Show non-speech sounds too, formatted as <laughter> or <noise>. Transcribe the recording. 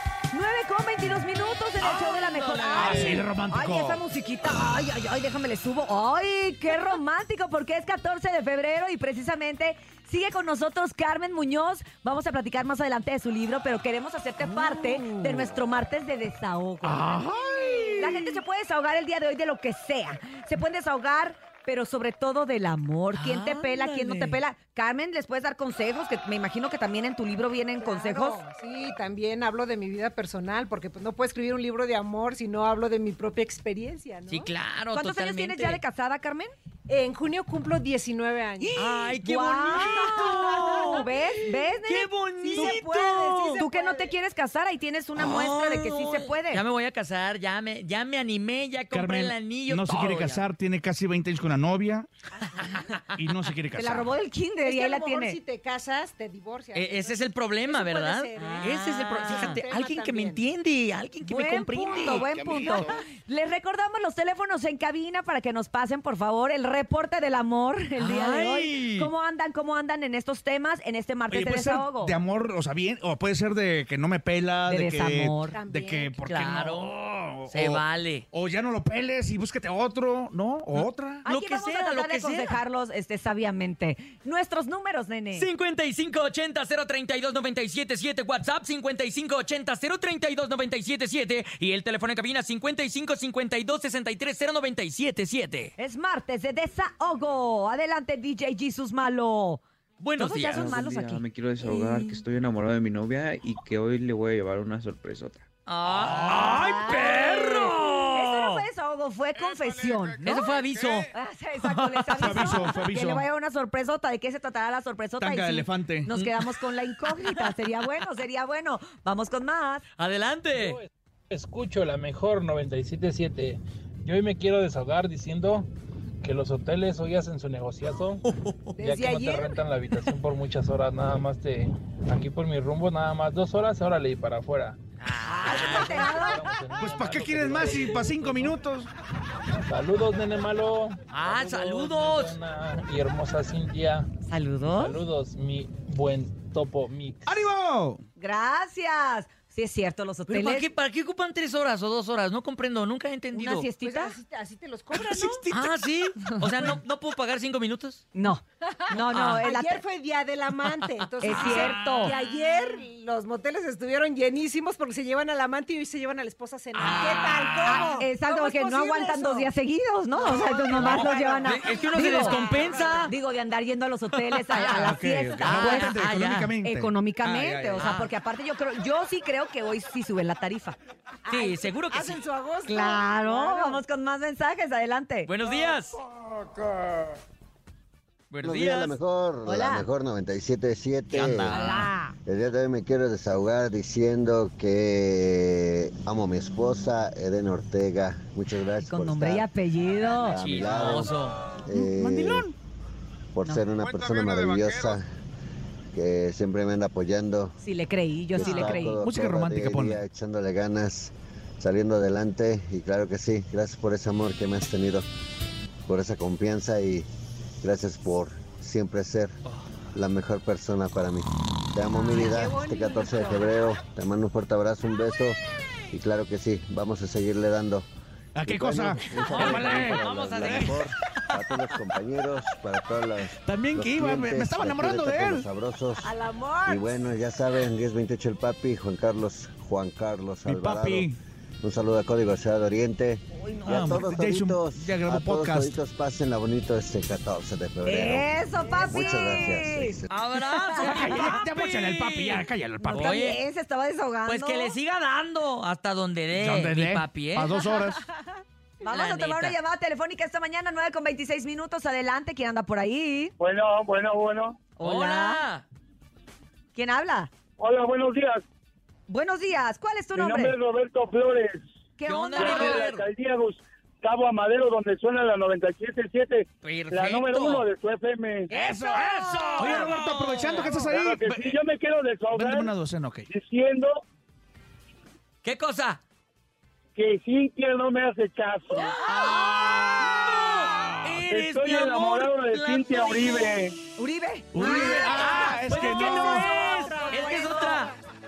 9 con 22 minutos en el show de la mejor. Ah, sí, romántico. Ay, esa musiquita. Ay, ay, ay, déjame le subo. Ay, qué romántico, porque es 14 de febrero y precisamente sigue con nosotros Carmen Muñoz. Vamos a platicar más adelante de su libro, pero queremos hacerte parte de nuestro martes de desahogo. ¡Ay! La gente se puede desahogar el día de hoy de lo que sea. Se pueden desahogar, pero sobre todo del amor. ¿Quién te pela? ¿Quién no te Ándale. pela? Carmen, ¿les puedes dar consejos? Que me imagino que también en tu libro vienen consejos. Claro, Sí, también hablo de mi vida personal, porque pues, no puedo escribir un libro de amor si no hablo de mi propia experiencia, ¿no? Sí, claro, ¿Cuántos años totalmente. tienes ya de casada, Carmen? En junio cumplo 19 años. ¡Ah! ¡Ay, qué ¡Guau! bonito! <laughs> ¿Ves? ¿Ves? ¡Qué nene? Sí se bonito! puede, sí se Tú que no te quieres casar, ahí tienes una muestra de que sí se puede. Ya me voy a casar, ya me, ya me animé, ya compré Carmen el anillo. no se todo quiere ya. casar, tiene casi 20 años con la novia y no se quiere Te casar. la robó del kinder Es y que a ahí lo la mejor tiene. si te casas, te divorcias. E- ese es el Entonces, problema, eso puede ¿verdad? ser, ¿eh? Ese es el problema. Ah. Fíjate, Tema alguien que me también. entiende, alguien que me Buen comprende. punto, buen punto. Les recordamos los teléfonos en cabina para que nos pasen, por favor, el reporte del amor el día de hoy. Ay. pues, eh, ¿Cómo andan, cómo andan en estos temas, en este martes Oye, de puede ser desahogo? de amor, o sea, bien, o puede ser de que no me pela, De de, desamor. que, de También, que ¿por qué claro. no? O- Se vale. O ya no lo peles y búscate otro, ¿no? O otra. Aquí lo que vamos sea, a tratar lo de que sea. aconsejarlos este, sabiamente. Nuestros números, nene. 5580-032-977, WhatsApp 5580-032-977 y el teléfono en cabina 5552-630977. Es martes de desahogo. Adelante, DJ Jesus Malo. Buenos Todos ya días. son malos Buenos días, aquí. Eh. Me quiero desahogar que estoy enamorado de mi novia y que hoy le voy a llevar una sorpresota. Ah. ¡Ay, Eso no perro! fue desahogo, fue confesión. ¿no? Eso fue aviso. Ah, sí, <laughs> Exacto, les avisó Fue aviso, fue Que aviso. le vaya una sorpresota. ¿De qué se tratará la sorpresota? Tanga Y de sí, elefante. Nos quedamos con la incógnita. Sería bueno, sería bueno. Vamos con más. Adelante. Escucho la mejor 97.7. Yo hoy me quiero desahogar diciendo que los hoteles hoy hacen su <laughs> negociazo, ya Desde que no te ayer. rentan la habitación por muchas horas, nada más te... Aquí por mi rumbo, nada más dos horas, órale, y para afuera. Ah. Ah. Pues ¿para qué quieres más y para cinco minutos? Saludos, nene malo. Ah, saludos. mi buena Y hermosa Cintia. ¿Ah? Saludos. Saludos, mi buen topo mix. ¡Ánimo! Gracias. Sí, es cierto, los ¿Pero para hoteles. qué, para qué ocupan tres horas o dos horas? No comprendo, nunca he ¿Una entendido. Pues siestita? así, así te los cobran, Sí, ¿no? sí. Ah, sí. O <laughs> sea, ¿no, no puedo pagar cinco minutos? No. No, no. Ah. el Ayer ate- fue Día del Amante, entonces Es dicen cierto. que ayer los moteles estuvieron llenísimos porque se llevan al amante y hoy se llevan a la esposa a cenar. Ah, ¿Qué tal? ¿Cómo? Exacto, ¿Cómo es porque no posible aguantan eso? dos días seguidos, ¿no? O sea, entonces nomás los llevan a. Es que uno se descompensa. Digo, de andar yendo a los hoteles, a, a la Ah, ok, ok. fiesta. No pues, aguantan ah, ya. económicamente. económicamente, Ah, ya, ya, o sea, Ah. porque aparte yo creo, yo sí creo que hoy sí sube la tarifa. Sí, seguro que sí. Hacen su agosto. Claro, vamos con más mensajes, adelante. Ah, Buenos días. Buenos Buenos días, días. la mejor, Hola. la mejor 97.7. ¿Qué onda? Hola. El día de hoy me quiero desahogar diciendo que amo a mi esposa, Eden Ortega. Muchas gracias Con por nombre y estar, apellido. Ah, mi lado. Chismoso. eh, Mandilón. Por No. ser una persona maravillosa que siempre me anda apoyando. Sí le creí, yo que sí le está creí. codo a Música codo, romántica, día a ponle. día, Echándole ganas, saliendo adelante y claro que sí, gracias por ese amor que me has tenido, por esa confianza y gracias por siempre ser la mejor persona para mí. Te amo mi vida, este 14 de febrero, te mando un fuerte abrazo, un beso y claro que sí, vamos a seguirle dando. ¿A Y qué bueno, cosa? <laughs> un saludo Órale, también para vamos la- a la seguir. mejor, Para todos los compañeros, para todos los También los que iba, me, me clientes estaba de aquí de enamorando de Tacos él. Sabrosos. Al amor. Y bueno, ya saben, 1028 el papi, Juan Carlos, Juan Carlos Mi Alvarado. papi. Un saludo a Código Ciudad de Oriente. y a no, pues, todos ya hizo un- toditos, ya grabó a todos podcast. toditos, pásenla bonito este 14 de febrero. Eso, papi. Muchas gracias. Abrazo. <laughs> Ay, ya, ya papi. bóchale al papi, ya cállale al papi. No, Oye. También se estaba desahogando. Pues que le siga dando hasta donde dé, ¿Dónde mi de? papi, ¿eh? A dos horas. Vamos La a tomar una neta. llamada telefónica esta mañana, 9 con 26 minutos. Adelante, ¿quién anda por ahí? Bueno, bueno, bueno. Hola. ¿Quién habla? Hola, buenos días. Buenos días, ¿cuál es tu Mi nombre? nombre? es Roberto Flores. ¿Qué ¿Qué onda, onda, Soy de la Robert? Robert? alcaldía Gustavo Amadero, donde suena la 97.7, Perfecto. la número uno de su FM. ¡Eso, eso! Oye, Roberto, aprovechando que estás ahí. Claro que sí, yo me quiero Véndeme una desahogar docena, ok. diciendo ¿Qué cosa? que Cintia no me hace caso. Eres Estoy mi amor enamorado de platónico. Cintia Uribe. Uribe. Uribe, ah, es Pues que no. es. Pues,